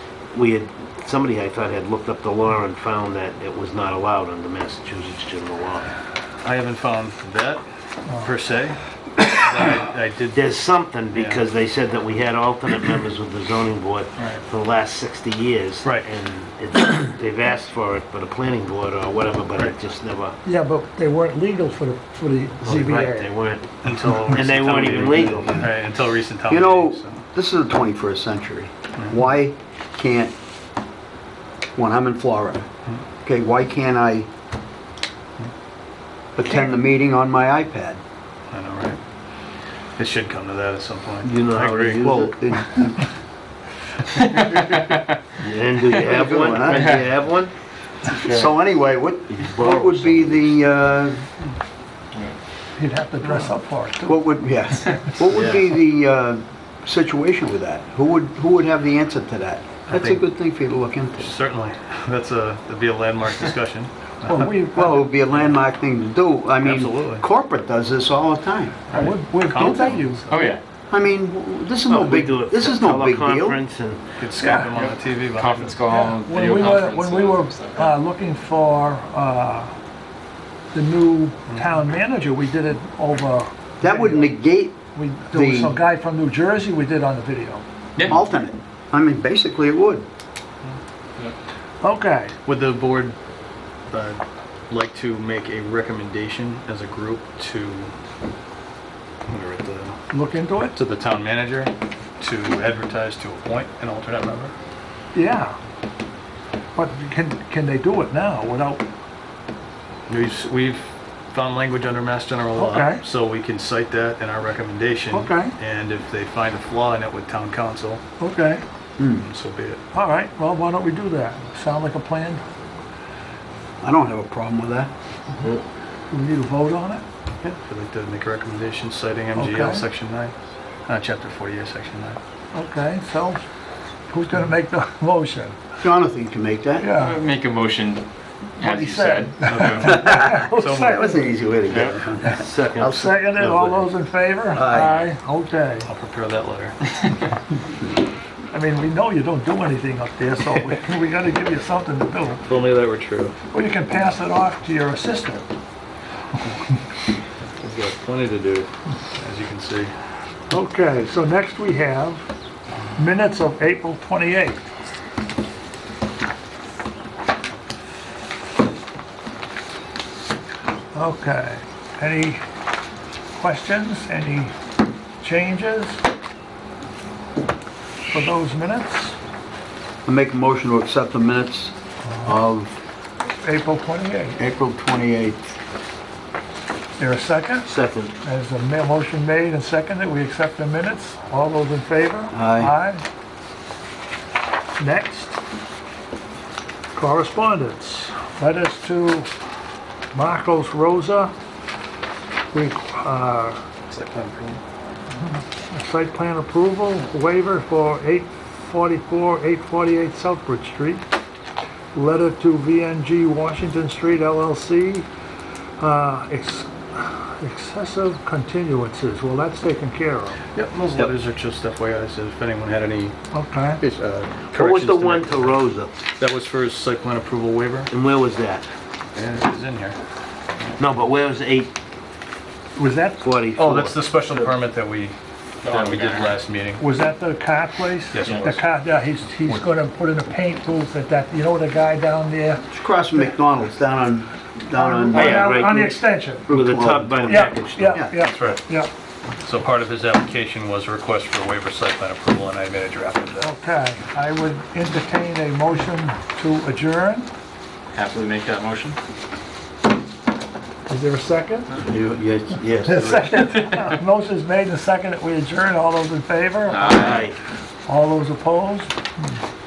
we had, somebody I thought had looked up the law and found that it was not allowed under Massachusetts general law. I haven't found that per se. but I I did, There's something, because they said that we had alternate members with the zoning board Right. for the last 60 years. Right. And it's- they've asked for it, for the planning board or whatever, but it Right. just never, Yeah, but they weren't legal for the, for the Oh, right, they ZBA. weren't. until. And they recent weren't town even meeting. legal. Right, until recent town. You know, meeting, so- this is the 21st century. Why can't, when I'm in Florida, okay, why can't I attend the meeting on my iPad? I know, right? It should come to that at some point. You know I how to agree. use Well, it? it- And do you have Good one? Do one, you huh? have one? so anyway, what, what would be the, uh, You'd have to dress up for it, too. what would, yes, what would be the uh, situation with that? Who would, who would have the answer to that? That's a think- good thing for you to look into. Certainly, that's a, that'd be a landmark discussion. Well, we, Well, it would be a landmark thing to do. I Absolutely. mean, corporate does this all the time. we've, we've done that uh, use. Oh, yeah. I mean, w- this is no Well, Oh, we big, do it this for is no big deal. teleconference and- Could Skype them on the TV. behind Conference us. call, When video we were, conference. when we were and stuff. uh, looking for uh, the new town manager, we did it over, That would negate we, there was The- some guy from New Jersey we did on the video. Yeah, alternate. I mean, basically it would. Okay, Would the board uh, like to make a recommendation as a group to, whatever, the- look into it? to the town manager to advertise to appoint an alternate member? Yeah. But can, can they do it now without, We've, s- we've found language under Mass General Okay. Law, so we can cite that in our recommendation. Okay. And if they find a flaw in it with town council, okay, so be it. all right, well, why don't we do that? Sound like a plan? I don't have a problem with that. Do we need a vote on it? Yeah, I'd like to make a recommendation citing MGL Okay. Section 9, uh, Chapter 48, Section 9. Okay, so who's gonna make the motion? Jonathan can make that. I Yeah. would make a motion, as he you said. I'll That was second an easy way to get it. huh? Second. I'll second it, all those in favor? Aye. Okay, I'll prepare that letter. I mean, we know you don't do anything up there, so we, we gotta give you something to do. If only that were true. Or you can pass it off to your assistant. He's got plenty to do. As you can see. Okay, so next we have minutes of April 28th. Okay, any questions, any changes for those minutes? I make a motion to accept the minutes of April 28th, April 28th. Is there a second? Second. There's a ma- motion made and seconded, we accept the minutes. All those in favor? Aye. Aye. Next, correspondence. Letters to Marcos Rosa, we, uh, Mm-hmm. site plan approval waiver for 844, 848 Southbridge Street. Letter to VNG Washington Street LLC, uh, ex- excessive continuances, well, that's taken care of. Yep, those letters are just FYI, so if anyone had any Okay. uh, What was corrections the to one make. to Rosa? That was for his site plan approval waiver, And where was that? and it was in here. No, but where was eight Was that, forty-four? Oh, that's the special permit that we, that we did last meeting. was that the car place? Yes, it The was. car, yeah, he's, he's gonna put in a paint booth at that, you know the guy down there? It's across from McDonald's down on, down Aye. on, yeah, right On the here. extension. With the top by the Yeah, package store. yeah, Yeah, yeah, That's right. yeah, So part of his application was a request for a waiver site plan approval, and I made a draft of that. okay. I would entertain a motion to adjourn. Happily make that motion. Is there a second? You- yes, yes. The second, motion's made and seconded, we adjourn, all those in favor? Aye. All those opposed? Hmm.